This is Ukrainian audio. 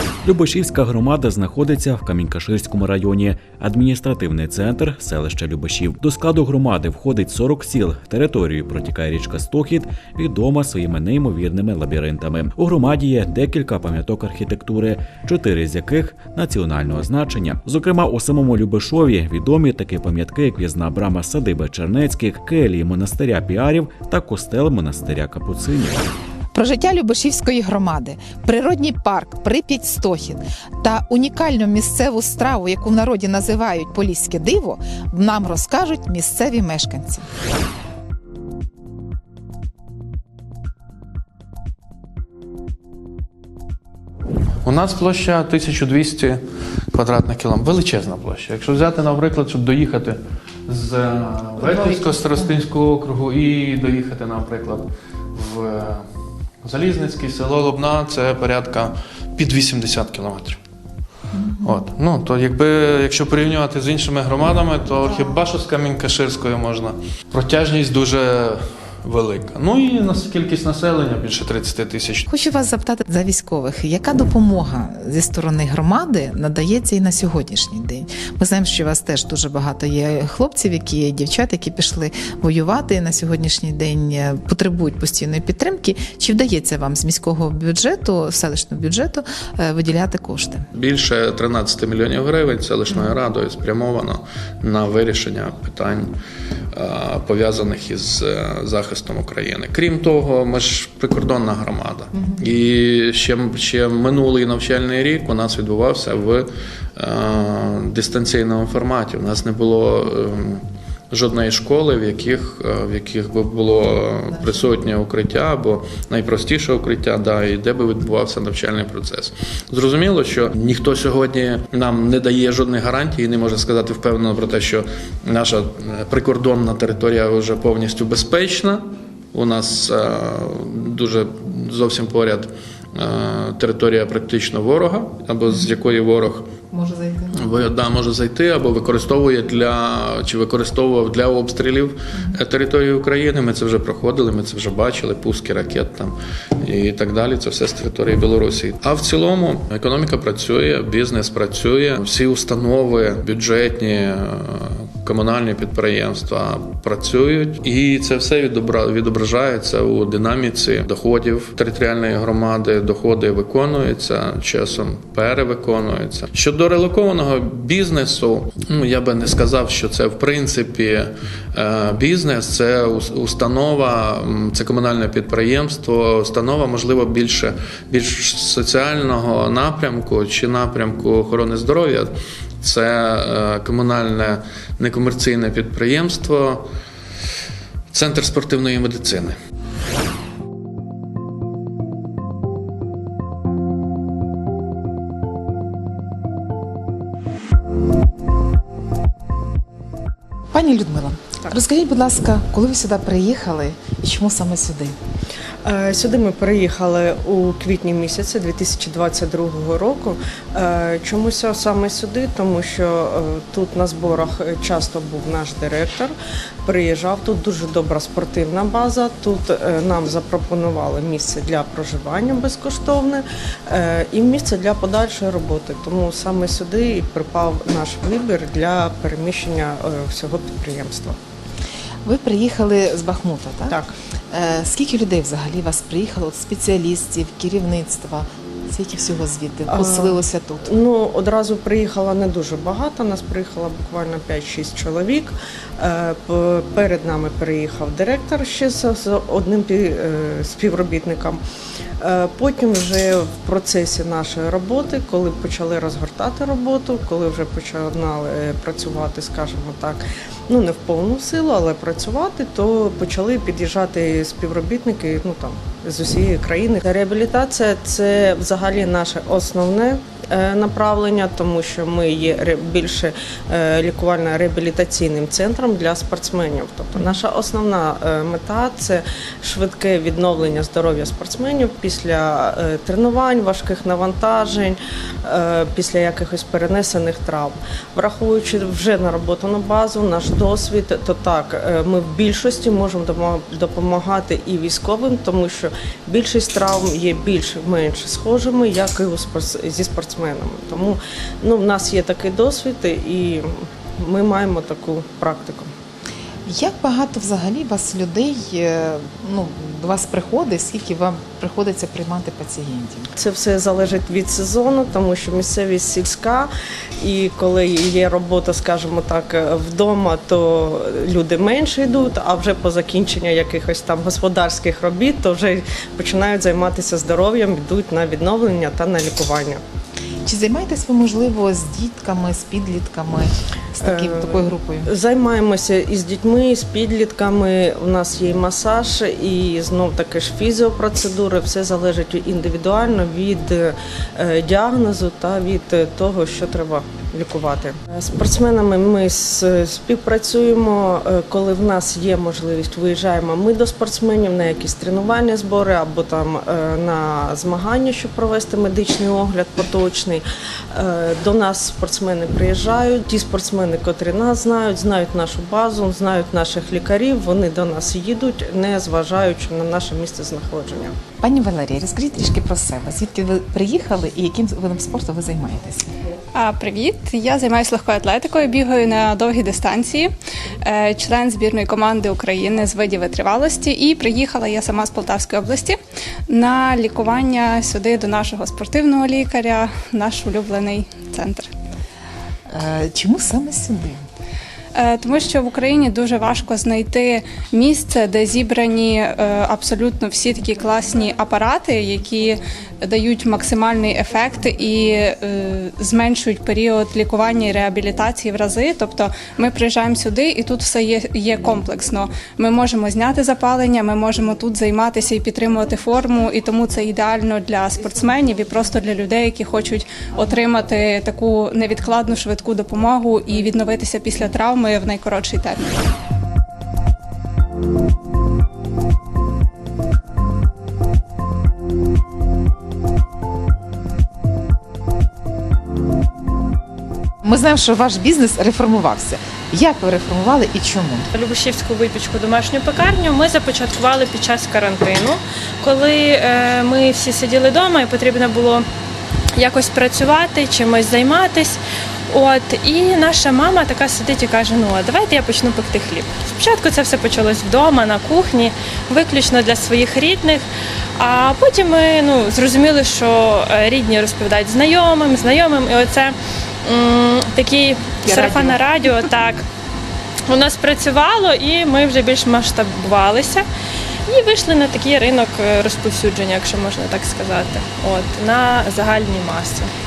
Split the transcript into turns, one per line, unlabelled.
Любешівська громада знаходиться в Камінькаширському районі. Адміністративний центр селища Любешів. До складу громади входить 40 сіл. Територією протікає річка Стохід, відома своїми неймовірними лабіринтами. У громаді є декілька пам'яток архітектури, чотири з яких національного значення. Зокрема, у самому Любешові відомі такі пам'ятки, як в'язна брама садиби Чернецьких, келії монастиря Піарів та костел монастиря Капуцинів.
Про життя Любешівської громади, природній парк Прип'ять Стохід та унікальну місцеву страву, яку в народі називають Поліське диво, нам розкажуть місцеві мешканці.
У нас площа 1200 квадратних кілометрів. Величезна площа. Якщо взяти, наприклад, щоб доїхати з е, Ветлівського старостинського округу і доїхати, наприклад, в е, Залізницький село Лобна, це порядка під 80 кілометрів. От. Ну, то якби, якщо порівнювати з іншими громадами, то хіба що з Камінь-Каширською можна. Протяжність дуже велика. Ну і нас- кількість населення більше 30 тисяч.
Хочу вас запитати за військових, яка допомога зі сторони громади надається і на сьогоднішній день? Ми знаємо, що у вас теж дуже багато є хлопців, які є дівчат, які пішли воювати і на сьогоднішній день е, потребують постійної підтримки. Чи вдається вам з міського бюджету, селищного бюджету е, виділяти кошти?
Більше 13 мільйонів гривень селищною радою спрямовано на вирішення питань пов'язаних із е, захистом України. Крім того, ми ж прикордонна громада, і ще, ще минулий навчальний рік у нас відбувався в е, дистанційному форматі. У нас не було. Жодної школи, в яких, е, в яких би було присутнє укриття або найпростіше укриття, да, і де би відбувався навчальний процес. Зрозуміло, що ніхто сьогодні нам не дає жодних гарантій і не може сказати впевнено про те, що наша е, прикордонна територія вже повністю безпечна. У нас е, дуже зовсім поряд територія практично ворога, або з якої ворог
Може зайти.
да, може зайти або використовує для чи використовував для обстрілів е, території України. Ми це вже проходили, ми це вже бачили, пуски ракет там і так далі. Це все з території Білорусі. А в цілому економіка працює, бізнес працює, всі установи бюджетні. Комунальні підприємства працюють, і це все відобра- відображається у динаміці доходів територіальної громади. Доходи виконуються, часом перевиконуються. Щодо релокованого бізнесу, ну я би не сказав, що це в принципі е, бізнес, це установа, це комунальне підприємство, установа, можливо, більше більш соціального напрямку чи напрямку охорони здоров'я. Це е, комунальне некомерційне підприємство, центр спортивної медицини.
Пані Людмила, розкажіть, будь ласка, коли ви сюди приїхали і чому саме сюди?
Е, Сюди ми переїхали у квітні місяці 2022 року. Е, Чомусь саме сюди, тому що е, тут на зборах часто був наш директор, приїжджав. Тут дуже добра спортивна база. Тут нам запропонували місце для проживання безкоштовне і місце для подальшої роботи. Тому саме сюди і припав наш вибір для переміщення всього підприємства.
Ви приїхали з Бахмута, так?
Так.
Е, скільки людей взагалі вас приїхало? Спеціалістів, керівництва? Скільки всього звідти
А,
поселилося тут?
Ну, одразу приїхало не дуже багато. Нас приїхало буквально 5-6 чоловік. Е, Перед нами приїхав директор ще з одним е, співробітником. Е, Потім вже в процесі нашої роботи, коли почали розгортати роботу, коли вже починали е, працювати, скажімо так, ну не в повну силу, але працювати, то почали під'їжджати співробітники ну там з усієї країни. Реабілітація це взагалі наше основне направлення, тому що ми є більше е, лікувально-реабілітаційним центром для спортсменів. Тобто наша основна е, мета це швидке відновлення здоров'я спортсменів після е, тренувань, важких навантажень, е, після якихось перенесених травм. Враховуючи вже на роботу на базу, наш досвід, то так е, ми в більшості можемо допомагати і військовим, тому що більшість травм є більш-менш схожими, як і зі спортсменами. Тому ну, в нас є такий досвід, і ми маємо таку практику.
Як багато взагалі вас людей е, ну, до вас приходить, скільки вам приходиться приймати пацієнтів?
Це все залежить від сезону, тому що місцевість сільська, і коли є робота, скажімо так, вдома, то люди менше йдуть, а вже по закінченню якихось там господарських робіт, то вже починають займатися здоров'ям, йдуть на відновлення та на лікування.
Чи займаєтесь ви, можливо, з дітками, з підлітками, з таким,
Е,
такою групою?
Займаємося і з дітьми, і з підлітками. У нас є і масаж, і знов таки ж фізіопроцедури. Все залежить індивідуально від е, діагнозу та від е, того, що треба лікувати. Спортсменами ми співпрацюємо, е, коли в нас є можливість, виїжджаємо ми до спортсменів на якісь тренувальні збори або там е, на змагання, щоб провести медичний огляд поточний. Е, До нас спортсмени приїжджають. Ті спортсмени, котрі нас знають, знають нашу базу, знають наших лікарів. Вони до нас їдуть, не зважаючи на наше місце знаходження.
Пані Валерія, розкажіть трішки про себе. Звідки ви приїхали і яким видом спорту ви займаєтесь?
А, Привіт, я займаюся легкою атлетикою, бігаю на довгі дистанції, е, член збірної команди України з видів витривалості. І приїхала я сама з Полтавської області на лікування сюди до нашого спортивного лікаря, наш улюблений центр.
Е, Чому саме сюди?
Е, Тому що в Україні дуже важко знайти місце, де зібрані е, абсолютно всі такі класні апарати, які дають максимальний ефект і е, зменшують період лікування і реабілітації в рази. Тобто ми приїжджаємо сюди, і тут все є, є комплексно. Ми можемо зняти запалення, ми можемо тут займатися і підтримувати форму, і тому це ідеально для спортсменів і просто для людей, які хочуть отримати таку невідкладну швидку допомогу і відновитися після травми в найкоротший термін.
Ми знаємо, що ваш бізнес реформувався. Як ви реформували і чому?
Любишівську випічку домашню пекарню ми започаткували під час карантину, коли е, ми всі сиділи вдома і потрібно було якось працювати, чимось займатись. От і наша мама така сидить і каже: Ну а давайте я почну пекти хліб. Спочатку це все почалось вдома, на кухні, виключно для своїх рідних. А потім ми ну, зрозуміли, що е, рідні розповідають знайомим, знайомим, і оце м, такий сарафан на радіо, так у нас працювало, і ми вже більш масштабувалися. І вийшли на такий ринок е, розповсюдження, якщо можна так сказати, от на загальні маси.